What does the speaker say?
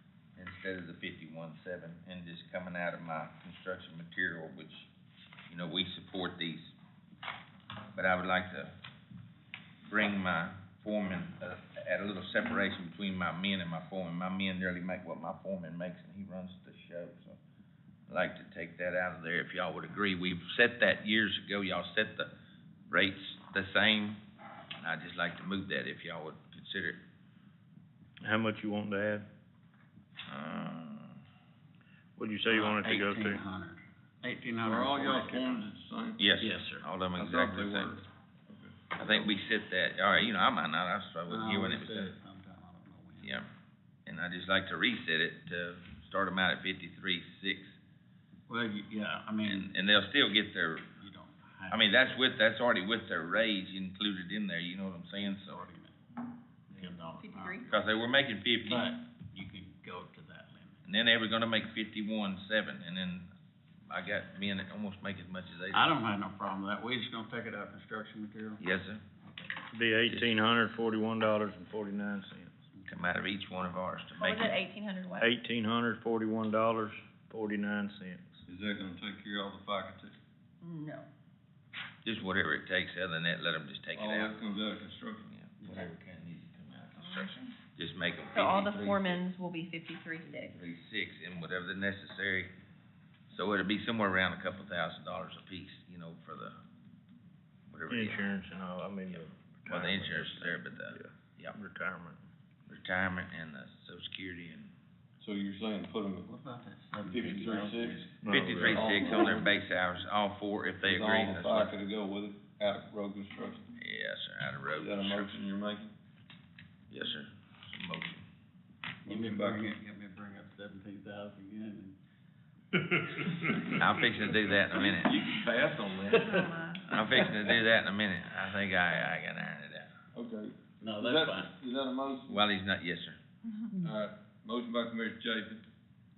instead of the fifty-one seven, and just coming out of my construction material, which, you know, we support these. But I would like to bring my foreman, uh, at a little separation between my men and my foreman. My men nearly make what my foreman makes, and he runs the show, so I'd like to take that out of there, if y'all would agree. We've set that years ago, y'all set the rates the same, and I'd just like to move that if y'all would consider it. How much you want to add? Um, What'd you say Uh, you wanted to go to? Uh, Eighteen hundred. Eighteen hundred. Are all y'all forms the same? Yes. Yes, sir. All of them I thought exactly they the same. were. I think we set that, all right, you know, I might not, I struggle Um, with you when it was set. Yeah, and I'd just like to reset it to start them out at fifty-three, six, Well, you- yeah, I mean, and, and they'll still get their, you don't I have. mean, that's with, that's already with their raise included in there, you know what I'm saying, so. argument. Ten dollars an hour. Cause they were making fifty, But and you can go to that limit. then they were gonna make fifty-one, seven, and then I got men that almost make as much as they do. I don't have no problem with that. We just gonna take it out of construction material. Yes, sir, Be eighteen hundred forty-one dollars and forty-nine cents. come out of each one of ours to What make was it, it, eighteen hundred what? Eighteen hundred forty-one dollars, forty-nine cents. Is that gonna take care of all the FICA tax? No. just whatever it takes, other than that, let them just take it All out. that comes out of construction. Yeah, Whatever kind needs to come out of construction, just make them So all the fifty-three, foremans will be fifty-three six. fifty-six, and whatever the necessary. So it'll be somewhere around a couple thousand dollars apiece, you know, for the, whatever it is. Insurance and all, I mean, the. Well, the retirement. insurance is there, but the, Yeah, yeah, retirement. retirement and the social security and So you're saying put them What about that at seventy? fifty-three six? No, fifty-three the- six on their base hours, all four, if they agree, All that's the what. FICA to go with it, out of road construction? Yes, sir, out of road. Is that a motion you're making? Yes, sir, It's a motion. Let me Motion by bring it, Ken- let me bring up seventeen thousand again. I'm fixing to do that in a minute. You can pass on that. I'm fixing to do that in a minute. I think I, I can iron it out. Okay. Is No, that- that's fine. Is that a motion? While he's not, yes, sir. Alright, Uh, motion by Commissioner Chapin